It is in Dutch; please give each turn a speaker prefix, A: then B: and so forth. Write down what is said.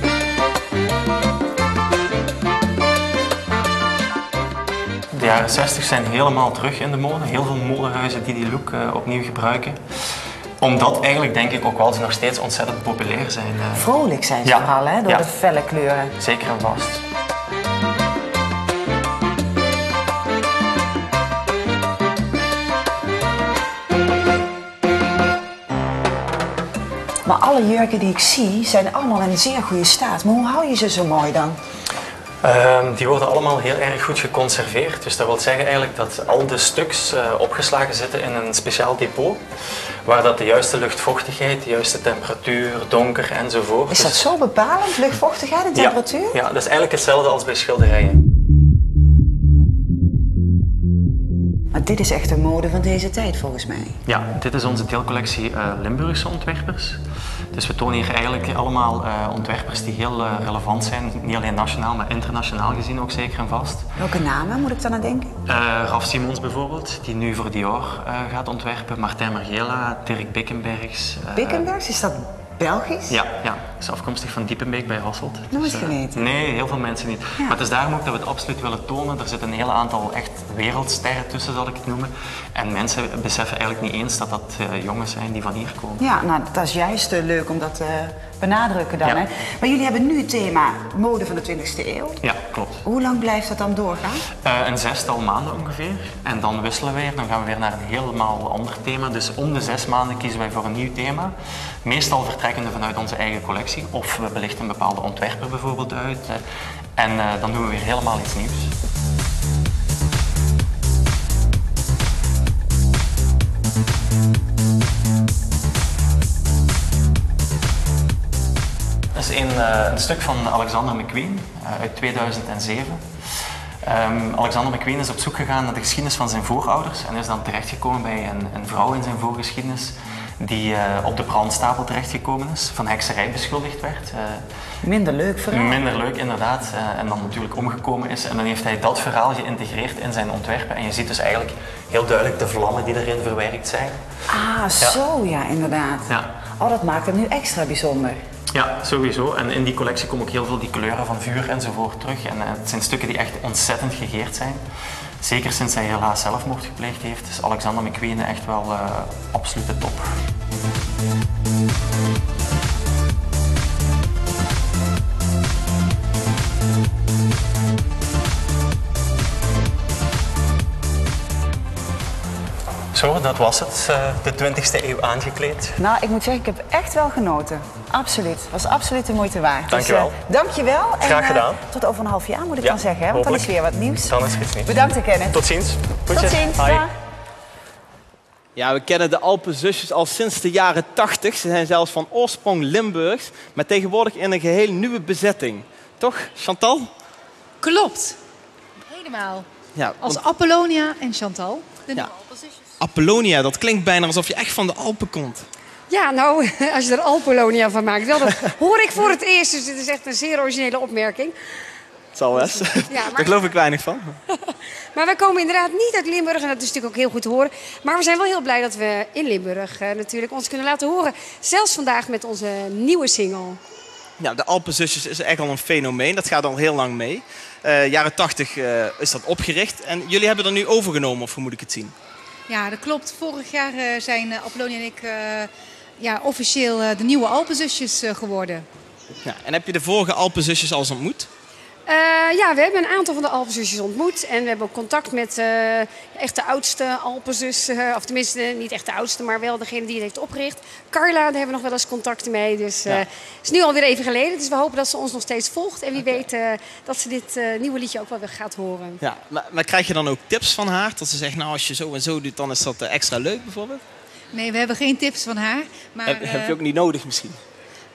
A: De jaren 60 zijn helemaal terug in de mode. Heel veel modehuizen die die look opnieuw gebruiken. Omdat eigenlijk denk ik ook wel ze nog steeds ontzettend populair zijn. eh,
B: Vrolijk zijn ze vooral, hè? Door de felle kleuren.
A: zeker en vast.
B: Maar alle jurken die ik zie, zijn allemaal in een zeer goede staat. Maar hoe hou je ze zo mooi dan?
A: Ehm, die worden allemaal heel erg goed geconserveerd. Dus dat wil zeggen eigenlijk dat al de stuks eh, opgeslagen zitten in een speciaal depot. Waar dat de juiste luchtvochtigheid, de juiste temperatuur, donker enzovoort.
B: Is dat zo bepalend, luchtvochtigheid en temperatuur?
A: Ja, ja, dat is eigenlijk hetzelfde als bij schilderijen.
B: Maar dit is echt een mode van deze tijd volgens mij.
A: Ja, dit is onze deelcollectie eh, Limburgse ontwerpers. Dus we tonen hier eigenlijk allemaal eh, ontwerpers die heel eh, relevant zijn. Niet alleen nationaal, maar internationaal gezien ook zeker en vast.
B: Welke namen moet ik dan aan denken?
A: Eh, Raf Simons bijvoorbeeld, die nu voor Dior gaat ontwerpen. Martijn Margiela, Dirk Bickenbergs.
B: Bickenbergs, is dat Belgisch?
A: Ja, ja, is afkomstig van Diepenbeek bij Hasselt.
B: Nooit
A: eh,
B: geweten.
A: nee, heel veel mensen niet. Maar het is daarom ook dat we het absoluut willen tonen. Er zitten een hele aantal echt wereldsterren tussen, zal ik het noemen. En mensen beseffen eigenlijk niet eens dat dat eh, jongens zijn die van hier komen.
B: Ja, nou dat is juist eh, leuk om dat eh, benadrukken dan.
A: Ja.
B: Hè? Maar jullie hebben nu het thema mode van de 20e eeuw.
A: Ja, klopt.
B: Hoe lang blijft dat dan doorgaan?
A: Eh, een zestal maanden ongeveer. En dan wisselen we weer. Dan gaan we weer naar een helemaal ander thema. Dus om de zes maanden kiezen wij voor een nieuw thema. Meestal vertrekkende vanuit onze eigen collectie. Of we belichten een bepaalde ontwerper bijvoorbeeld uit. en eh, dan doen we weer helemaal iets nieuws. Een, eh, een stuk van Alexander McQueen eh, uit 2007. Ehm, Alexander McQueen is op zoek gegaan naar de geschiedenis van zijn voorouders en is dan terechtgekomen bij een, een vrouw in zijn voorgeschiedenis die eh, op de brandstapel terechtgekomen is, van hekserij beschuldigd werd.
B: Minder leuk verhaal.
A: Minder leuk, inderdaad. en dan natuurlijk omgekomen is. En dan heeft hij dat verhaal geïntegreerd in zijn ontwerpen. En je ziet dus eigenlijk heel duidelijk de vlammen die erin verwerkt zijn.
B: Ah, zo ja, inderdaad.
A: Ja.
B: Oh, dat maakt het nu extra bijzonder.
A: Ja, sowieso. En in die collectie komen ook heel veel die kleuren van vuur enzovoort terug. En eh, het zijn stukken die echt ontzettend gegeerd zijn. Zeker sinds hij helaas zelfmoord gepleegd heeft, is Alexander McQueen echt wel eh absolute top. Zo, dat was het. eh, de 20e eeuw aangekleed.
B: Nou, ik moet zeggen, ik heb echt wel genoten. Absoluut. Het was absoluut de moeite waard.
A: Dankjewel.
B: Dus, eh, dankjewel. En,
A: Graag
B: eh,
A: gedaan.
B: tot over een half jaar moet ik
A: Ja,
B: dan zeggen, hè? want dan is weer wat nieuws.
A: Dan is iets nieuws.
B: Bedankt, Kenneth.
A: Tot ziens.
B: Tot ziens.
A: Hi.
C: Ja, we kennen de Alpenzusjes al sinds de jaren 80. Ze zijn zelfs van oorsprong Limburgs, maar tegenwoordig in een geheel nieuwe bezetting. Toch, Chantal?
D: Klopt. Helemaal.
C: Ja,
D: Als
C: want
D: Apollonia en Chantal. De
C: Ja.
D: Alpenzusjes.
C: Apollonia, dat klinkt bijna alsof je echt van de Alpen komt.
E: Ja, nou, als je er Alpolonia van maakt. Wel, dat hoor ik voor het eerst, dus dit is echt een zeer originele opmerking.
C: Het zal best.
E: Ja, maar-
C: Daar geloof ik weinig van.
E: Maar wij komen inderdaad niet uit Limburg en dat is natuurlijk ook heel goed te horen. Maar we zijn wel heel blij dat we in Limburg eh, natuurlijk ons kunnen laten horen. Zelfs vandaag met onze nieuwe single.
C: Ja, de Alpenzusjes is echt al een fenomeen. Dat gaat al heel lang mee. Eh, jaren 80 eh, is dat opgericht. En jullie hebben er nu overgenomen, of hoe moet ik het zien?
D: Ja, dat klopt. Vorig jaar eh, zijn eh, Apollonia en ik eh, ja, officieel de nieuwe Alpenzusjes geworden.
C: En heb je de vorige Alpenzusjes al eens ontmoet?
E: Eh, ja, we hebben een aantal van de Alpenzusjes ontmoet. En we hebben ook contact met eh, echt de oudste Alpenzus. eh, of tenminste, niet echt de oudste, maar wel degene die het heeft opgericht. Carla, daar hebben we nog wel eens contact mee. Dus eh,
C: Ja.
E: het is nu alweer even geleden. Dus we hopen dat ze ons nog steeds volgt. En wie weet eh, dat ze dit eh, nieuwe liedje ook wel weer gaat horen.
C: Ja, maar, maar krijg je dan ook tips van haar? Dat ze zegt, nou als je zo en zo doet, dan is dat extra leuk bijvoorbeeld?
D: Nee, we hebben geen tips van haar. Maar,
C: heb, heb je ook niet nodig misschien?